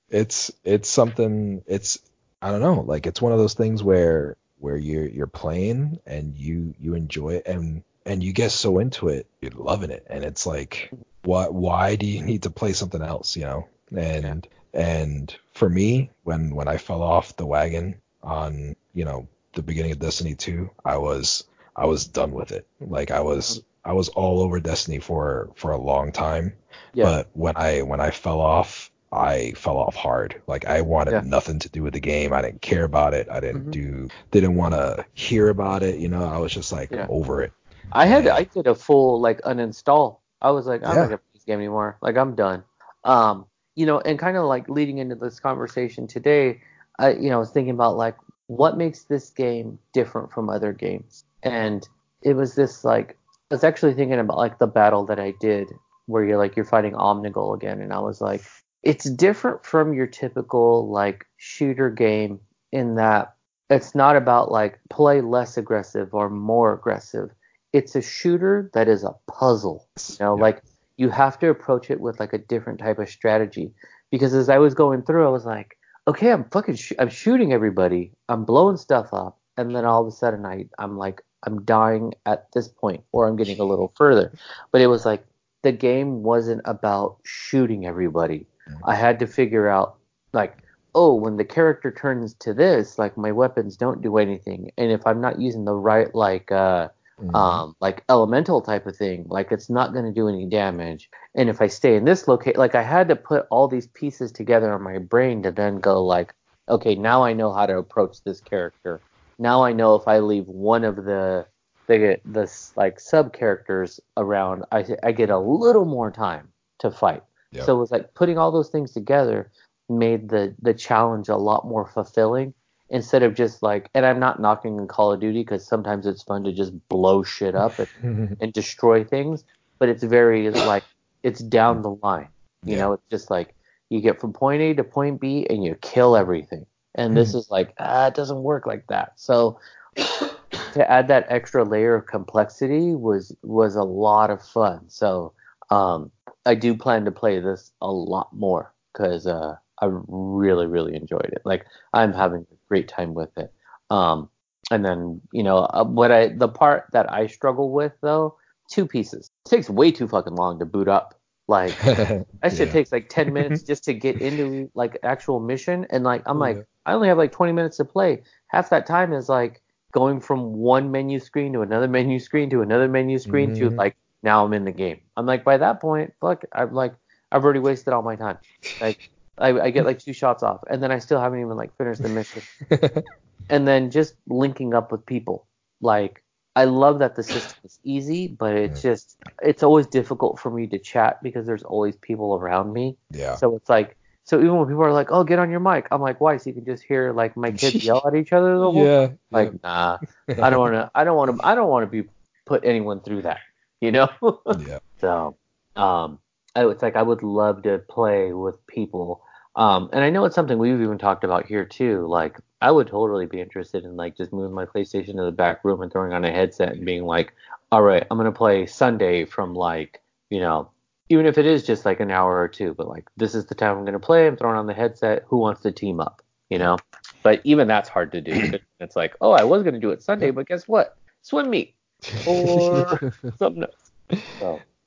it's it's something it's I don't know. Like it's one of those things where where you're you're playing and you you enjoy it and and you get so into it you're loving it. And it's like what? why do you need to play something else you know? And and for me when when I fell off the wagon on you know the beginning of Destiny 2 I was I was done with it. Like I was I was all over Destiny for for a long time. Yeah. but when I when I fell off, I fell off hard. Like I wanted Yeah. nothing to do with the game. I didn't care about it. I didn't Mhm. do didn't want to hear about it. You know, I was just like Yeah. over it. I had Yeah. I did a full like uninstall. I was like, I'm Yeah. not gonna play this game anymore. Like I'm done. Um, you know, and kind of like leading into this conversation today, I you know, I was thinking about like what makes this game different from other games. And it was this like I was actually thinking about like the battle that I did where you're like you're fighting Omnigul again and I was like it's different from your typical like shooter game in that it's not about like play less aggressive or more aggressive it's a shooter that is a puzzle. You know, Yeah. like you have to approach it with like a different type of strategy. Because as I was going through, I was like, okay, I'm fucking, sh- I'm shooting everybody, I'm blowing stuff up, and then all of a sudden, I, I'm like, I'm dying at this point, or I'm getting a little further. But it was like the game wasn't about shooting everybody. I had to figure out like oh, when the character turns to this, like my weapons don't do anything, and if I'm not using the right like uh Mhm. um like elemental type of thing, like it's not going to do any damage. And if I stay in this location, like I had to put all these pieces together in my brain to then go like, okay, now I know how to approach this character. Now I know if I leave one of the the the like sub characters around, I I get a little more time to fight. Yep. So it was like putting all those things together made the the challenge a lot more fulfilling instead of just like and I'm not knocking on Call of Duty because sometimes it's fun to just blow shit up and, and destroy things, but it's very like it's down the line. You Yeah. know, it's just like you get from point A to point B and you kill everything. And this is like ah, it doesn't work like that. So to add that extra layer of complexity was was a lot of fun. So um, I do plan to play this a lot more because uh, I really really enjoyed it. Like I'm having a great time with it. Um, and then you know uh, what I the part that I struggle with though two pieces. It takes way too fucking long to boot up. Like that shit Yeah. takes like 10 minutes just to get into like actual mission and like i'm like Yeah. i only have like 20 minutes to play half that time is like going from one menu screen to another menu screen to another menu screen to Mhm. like now i'm in the game i'm like by that point fuck i'm like i've already wasted all my time like I, I get like two shots off, and then I still haven't even like finished the mission. and then just linking up with people. Like I love that the system is easy, but it's just it's always difficult for me to chat because there's always people around me. yeah. So it's like so even when people are like, "Oh, get on your mic," I'm like, "Why?" So you can just hear like my kids yell at each other the whole yeah. like, nah, I don't want to. I don't want to. I don't want to be put anyone through that. You know. yeah. so, um, I, it's like I would love to play with people. Um, and I know it's something we've even talked about here too. Like, I would totally be interested in like just moving my PlayStation to the back room and throwing on a headset and being like, all right, I'm gonna play Sunday from like, you know, even if it is just like an hour or two, but like this is the time I'm gonna play. I'm throwing on the headset. Who wants to team up? You know. But even that's hard to do. it's like, oh, I was gonna do it Sunday, but guess what? Swim meet or something else. So